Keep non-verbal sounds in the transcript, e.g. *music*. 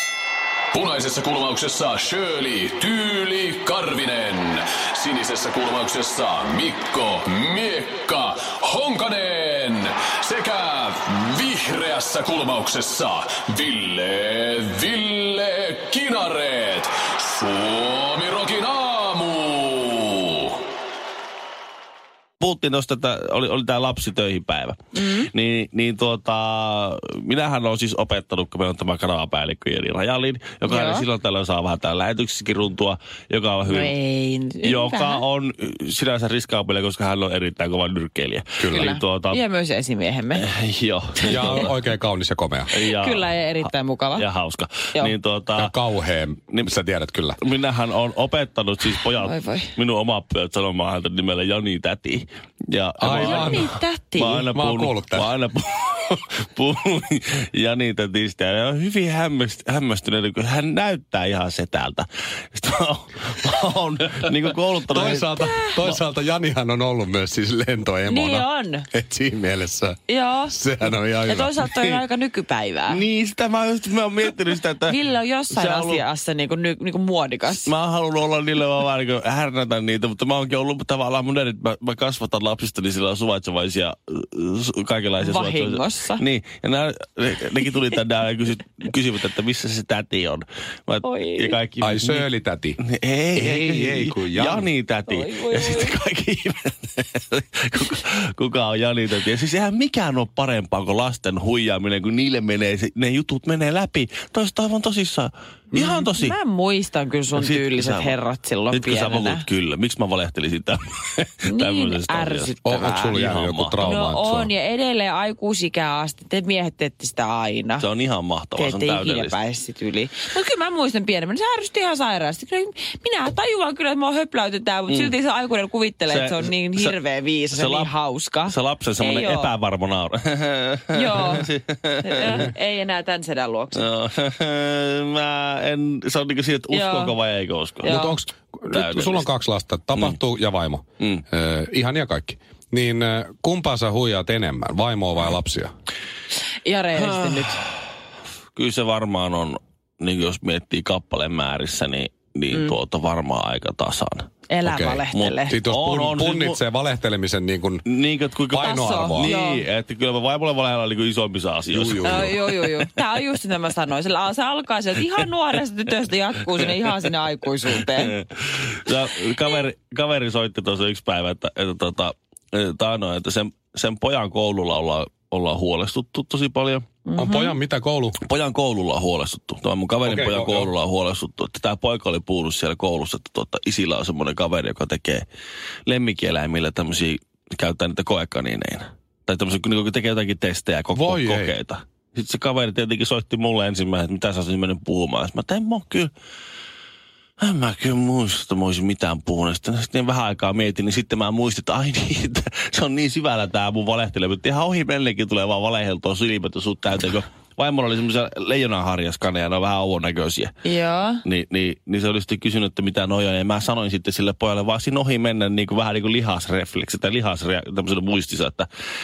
Punaisessa kulmauksessa Shirley Tyyli Karvinen. Sinisessä kulmauksessa Mikko Miekka Honkanen. Sekä vihreässä kulmauksessa Ville Ville Kinareet. Suomi Rokin aamu. *laughs* puhuttiin tuosta, että oli, oli tämä lapsi töihin päivä. Mm. Niin, niin tuota, minähän olen siis opettanut, kun meillä on tämä kanavapäällikkö Jeli Rajalin, joka Joo. aina silloin tällöin saa vähän täällä lähetyksessäkin runtua, joka on No hyvin, ei, joka vähän. on sinänsä riskaapille, koska hän on erittäin kova nyrkkeilijä. Kyllä. Niin tuota, Ja myös esimiehemme. *laughs* Joo. Ja on oikein kaunis ja komea. ja, Kyllä, ja erittäin mukava. ja hauska. Joo. Niin tuota, Ja kauheen, niin sä tiedät kyllä. minähän on opettanut siis pojat, Voi voi. minun omat pojat sanomaan häntä nimellä Jani Täti. Ja ja mä oon Aivan. aina- Niin, täti. Mä oon aina Mä oon puhunut, kuullut mä tästä. oon aina puhunut, puhunut Jani Tätistä. Ja on hyvin hämmäst, hämmästynyt, kun hän näyttää ihan setältä. Sitten mä oon, mä oon niin kuin kouluttanut. Toisaalta, toisaalta Janihan on ollut myös siis lentoemona. No. Niin on. Et siinä mielessä Joo. sehän on ihan Ja hyvä. toisaalta toi on Niin. aika nykypäivää. Niin, sitä mä, just, mä oon miettinyt sitä, että... Ville on jossain se ollut- asiassa niinku, ny, niinku muodikas. Mä oon halunnut olla niille vaan vähän niin härnätä niitä, mutta mä oonkin ollut tavallaan mun edet, mä, mä kasvatan lapsistani sillä suvaitsevaisia, su, kaikenlaisia Vahingossa. Niin, ja nää, ne, nekin tuli tänään ja kysy, kysyivät, että missä se täti on. Mä, Oi. Ja kaikki, Ai Shirley täti. Niin, ei, ei, Ei, ei, ei, kun kun Jani. Jani. Jani täti. Oi, voi, ja voi. sitten kaikki ihmettelee, *laughs* kuka, kuka on Jani täti. Ja siis eihän mikään ole parempaa kuin lasten huijaaminen, kun niille menee, se, ne jutut menee läpi. Toista aivan tosissaan. Ihan tosi. Mä muistan kyllä sun No sit tyyliset sä- herrat silloin Nyt kun sä puhut pienenä. kyllä, miksi mä valehtelisin täm- Niin tämmöisestä asiasta? O- Onko ärsyttävää. sulla jäänyt Ihan joku mahtavaa. trauma? No että sua- on, ja edelleen aikuisikään asti. Te miehet teette sitä aina. Se on ihan mahtavaa, se on Te ette ikinä täydellistä. pääse sit yli. Mutta kyllä mä muistan pienemmän, se ärsytti ihan sairaasti. Kyllä minä tajuan kyllä, että mua höpläytetään, mutta mm. silti se aikuinen kuvittelee, että se on niin hirveä viisas ja niin lap- hauska. Se lapsen semmoinen Ei oo. epävarma nauru. *laughs* Joo. Eh, Ei enää tämän sedän luokse. Joo. *laughs* mä en, se on niinku siitä, että Joo. uskoako vai eikö usko. Joo. Mutta onks, nyt Täydellistä. sulla on kaksi lasta, tapahtuu ja vaimo. Mm. Ö, ihania kaikki. Niin ö, kumpaa sä huijaat enemmän, vaimoa vai lapsia? Ja reilisti nyt. Kyllä se varmaan on, niin jos miettii kappaleen määrissä, niin, niin mm. tuota varmaan aika tasan. Elä Okei. valehtele. Sitten jos On, pun, on, siis punnitsee valehtelemisen niin kuin Niin, että kuinka Painoarvoa. Taso, joo. Niin, että kyllä mä vaimolle valehdellaan niinku isommissa asioissa. Juu, juu. Joo, joo, joo, joo. Tämä on just sitä mä sanoin. Sillä, se alkaa sieltä ihan nuoresta tytöstä jatkuu sinne ihan sinne *laughs* aikuisuuteen. Ja kaveri, kaveri soitti tuossa yksi päivä, että, että, tota, taano, että sen, sen pojan koululla ollaan, ollaan huolestuttu tosi paljon. mhm. on pojan mitä koulu? Pojan koululla on huolestuttu. Tämä mun kaverin okay, Okei, pojan joo, koululla on huolestuttu. Että tämä poika oli puhunut siellä koulussa, että tuota, isillä on semmoinen kaveri, joka tekee lemmikieläimillä tämmöisiä, käyttää niitä koekanineina. Tai tämmöisiä, kun niinku tekee jotakin testejä ja Voi ei. koko, kokeita. Sitten se kaveri tietenkin soitti mulle ensimmäisenä, että mitä sä olisit mennyt puhumaan. Sitten mä, että en mä oo kyllä, en mä kyllä muista, että mä olisin mitään puhunut. Sitten, sitten vähän aikaa mietin, niin sitten mä muistin, että ai niin, että se on niin syvällä tää mun valehteleminen. Että ihan ohi mennäkin tulee vaan valeheltua silmät ja suut täyteen, kun vaimolla oli semmoisia leijonanharjaskaneja, ne on vähän ouvon näköisiä. Joo. Niin, niin, niin se oli sitten kysynyt, että mitä noja on. Ja mä sanoin sitten sille pojalle, vaan siinä ohi mennä niin kuin, vähän niin kuin lihasrefleksi tai lihasrea, tämmöisellä muistissa, että,